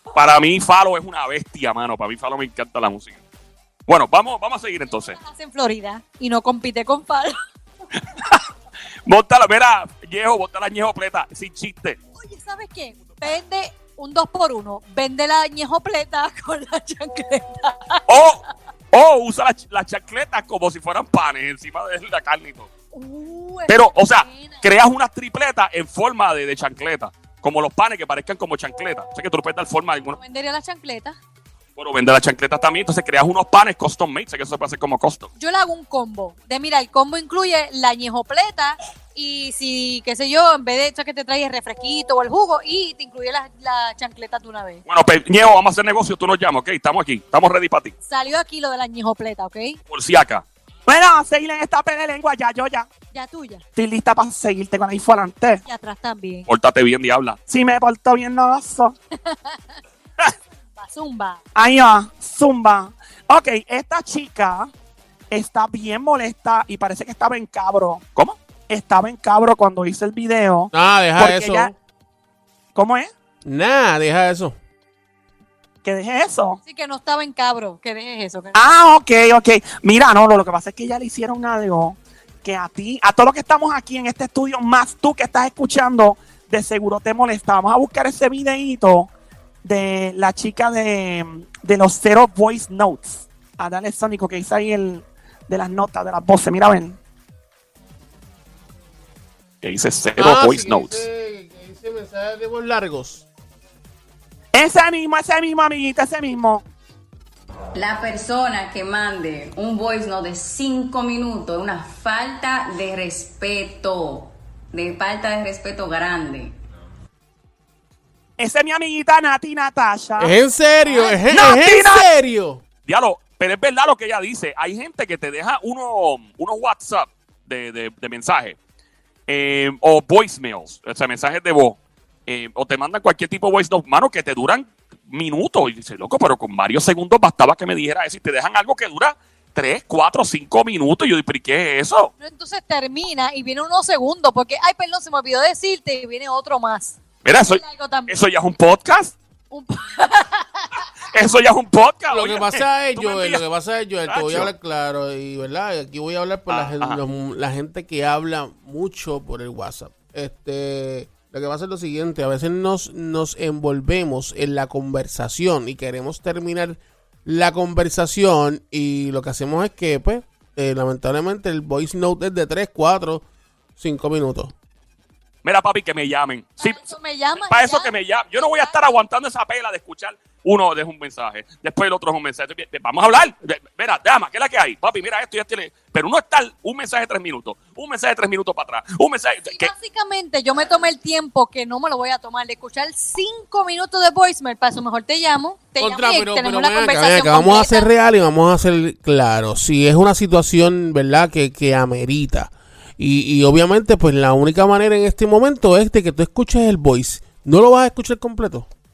Para mí Falo es una bestia, mano. Para mí Falo me encanta la música. Bueno, vamos, vamos a seguir entonces. Las hace en Florida y no compite con Palo. Bótala, mira, Ñejo, bótala Ñejo Pleta, sin chiste. Oye, ¿sabes qué? Vende un 2 por 1 Vende la ñejopleta con la chancleta. O, o usa las las chacletas como si fueran panes encima de la carne y todo. Uh, Pero, esa o sea, buena. creas unas tripletas en forma de, de chancleta. Como los panes que parezcan como chancletas. O sea que tú le puedes dar forma de alguna. No vendería la chancleta. Bueno, vende las chancletas también. Entonces creas unos panes custom made. O sea que eso se puede hacer como custom. Yo le hago un combo. De mira, el combo incluye la ñejopleta y si, qué sé yo, en vez de esto que te trae el refresquito o el jugo y te incluye la, la chancleta de una vez. Bueno, pues, Ñejo, vamos a hacer negocio, tú nos llamas, ¿ok? Estamos aquí, estamos ready para ti. Salió aquí lo de la ñejopleta, ¿ok? Por si acá. Bueno, a seguir en esta pelea de lengua, ya yo ya. Ya tuya. Estoy lista para seguirte con ahí adelante. Y atrás también. Pórtate bien, diabla. Si me porto bien, no lo so. Va, zumba. Ahí va, zumba. Ok, esta chica está bien molesta y parece que estaba en cabro. ¿Cómo? Estaba en cabro cuando hice el video. Nah, Ah, deja Porque eso. ya- ¿Cómo es? Nah, deja eso. ¿Que deje eso? Así que no estaba en cabro. Que dejes eso. que no- Ah, ok, ok. Mira, no, no, lo que pasa es que ya le hicieron algo que a ti, a todos los que estamos aquí en este estudio, más tú que estás escuchando, de seguro te molesta. Vamos a buscar ese videíto de la chica de, de los Zero Voice Notes. A darle Sónico que dice ahí el de las notas, de las voces. Mira, ven. Que dice cero Ah, voice notes. Dice mensajes de voz largos. Ese mismo, ese mismo, amiguita, ese mismo. La persona que mande un voice note de 5 minutos es una falta de respeto. De falta de respeto grande. Ese es mi amiguita Nati Natasha. Es en serio, es, en- No, es en tira. serio. Diablo, pero es verdad lo que ella dice. Hay gente que te deja uno- unos WhatsApp de, de, de mensaje eh, o voicemails, o sea, mensajes de voz. eh, o te mandan cualquier tipo de voice note, mano, que te duran minutos. Y dices, loco, pero con varios segundos bastaba que me dijera eso. Y te dejan algo que dura 3, 4, 5 minutos. Y yo digo, "¿Pero ¿y qué es eso? Pero entonces termina y viene unos segundos porque, ay, perdón, se me olvidó decirte y viene otro más. Mira, eso, Largo también. eso ya es un podcast. Un- Eso ya es un podcast. Lo oye. que pasa es, Tú me Joel, lo envías- que pasa es, Joel, te voy Chacho. a hablar claro y, ¿verdad? Aquí voy a hablar por la, Ah, gen- ajá. los- la gente que habla mucho por el WhatsApp. Este, lo que pasa es lo siguiente, a veces nos, nos envolvemos en la conversación y queremos terminar la conversación y lo que hacemos es que, pues, eh, lamentablemente el voice note es de 3, 4, 5 minutos. Mira, papi, que me llamen. Sí, Para Ah, eso me llamas para y eso ya. que me llamen. Yo no voy a estar aguantando esa pela de escuchar. Uno deja un mensaje, después el otro es un mensaje. Bien, Vamos a hablar. Ve- Mira, dama, ¿qué es la que hay? Papi, mira esto y esto. y le- Pero no estar un mensaje de tres minutos, un mensaje de tres minutos para atrás, un mensaje. Y que- básicamente yo me tomé el tiempo que no me lo voy a tomar de escuchar cinco minutos de voicemail. Para eso mejor te llamo. Te Contra, llamo y pero, tenemos pero la ven acá, ven conversación. acá, vamos a completa. ser real y vamos a ser claros. Si es una situación, ¿verdad?, que, que amerita. Y, y obviamente, pues la única manera en este momento es de que tú escuches el voice. No lo vas a escuchar completo.